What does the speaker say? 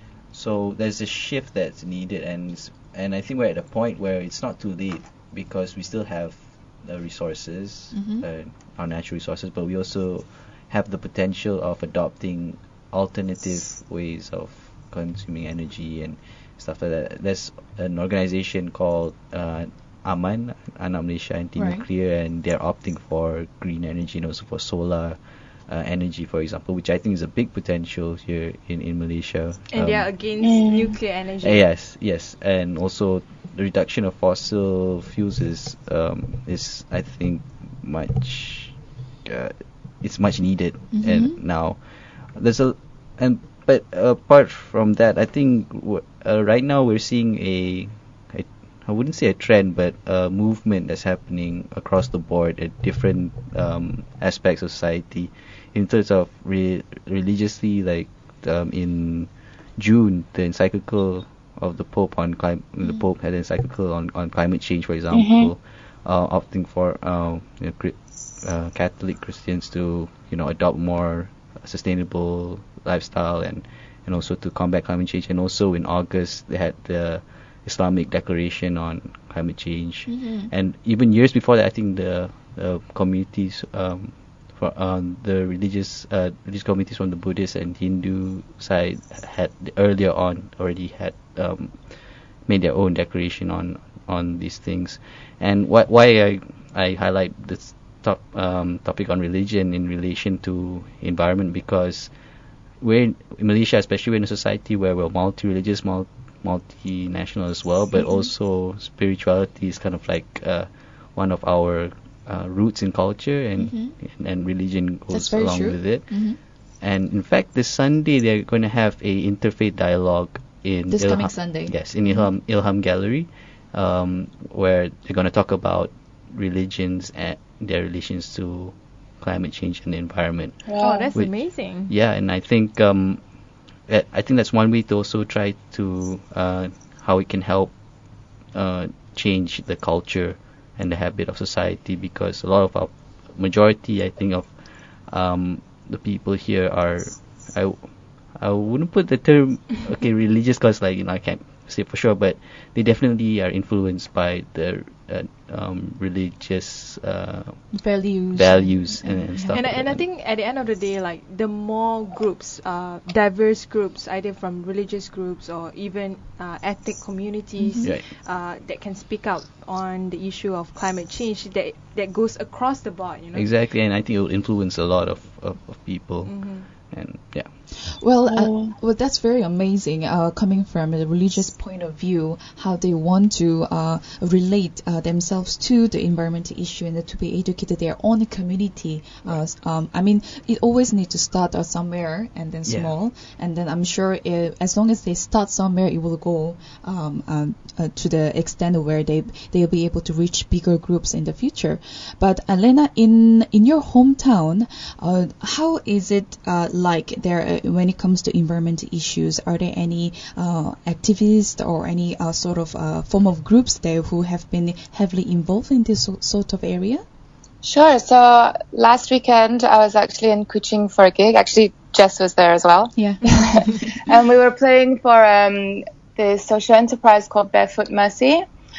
So there's a shift that's needed, and and I think we're at a point where it's not too late because we still have resources, Mhm. uh, our natural resources, but we also have the potential of adopting alternative ways of consuming energy and stuff like that. There's an organization called uh, Aman, Anak Malaysia Anti-Nuclear, and they're opting for green energy and also for solar uh, energy, for example, which I think is a big potential here in, in Malaysia. And they are Um, against Mm. nuclear energy. uh, Yes, yes, and also the reduction of fossil fuels is um, is I think much uh, it's much needed Mhm. and now there's a and but apart from that I think w- uh, right now we're seeing a, a I wouldn't say a trend but a movement that's happening across the board at different um, aspects of society. In terms of re- religiously like um, in June the encyclical of the Pope on clim- the Mhm. Pope had an encyclical on, on climate change for example uh, opting for uh, you know, uh, Catholic Christians to you know adopt more sustainable lifestyle and and also to combat climate change. And also in August they had the Islamic declaration on climate change Mhm. and even years before that I think the, the communities um, for um, the religious uh, religious communities from the Buddhist and Hindu side had earlier on already had um, made their own declaration on on these things. And why why I I highlight this top um, topic on religion in relation to environment because we're in, Malaysia, especially we're in a society where we're multi-religious, mul- multinational as well, but Mhm. also spirituality is kind of like uh, one of our uh, roots in culture, and, Mhm. and and religion goes along true. with it. Mhm. And in fact, this Sunday they're going to have a interfaith dialogue in This coming Sunday. Yes, in Ilham Ilham Gallery, um, where they're going to talk about religions and their relations to climate change and the environment. Oh, that's Wait. amazing. Yeah, and I think um, eh, I think that's one way to also try to uh, how it can help uh, change the culture and the habit of society because a lot of our majority, I think, of um, the people here are I I wouldn't put the term okay religious because like you know I can't say for sure, but they definitely are influenced by the uh, um, religious uh, Values. values and, and stuff. And, I- like and I think at the end of the day, like the more groups, uh, diverse groups, either from religious groups or even uh, ethnic communities, Mhm. Right. uh, that can speak out on the issue of climate change, that that goes across the board, you know. Exactly, and I think it will influence a lot of, of, of people. Mhm. And yeah, Well, uh, Oh. well, that's very amazing. Uh, coming from a religious point of view, how they want to uh, relate uh, themselves to the environmental issue and to be educated their own community. Uh, um, I mean, it always needs to start uh, somewhere and then Yeah. small, and then I'm sure uh as long as they start somewhere, it will go um, to the extent where they they'll be able to reach bigger groups in the future. But Alena, in in your hometown, uh, how is it uh, like there uh, when it comes to environmental issues? Are there any uh, activists or any uh, sort of uh, form of groups there who have been heavily involved in this sort of area? Sure. So last weekend I was actually in Kuching for a gig. Actually, Jes was there as well. Yeah. and we were playing for um, the social enterprise called Barefoot Mercy.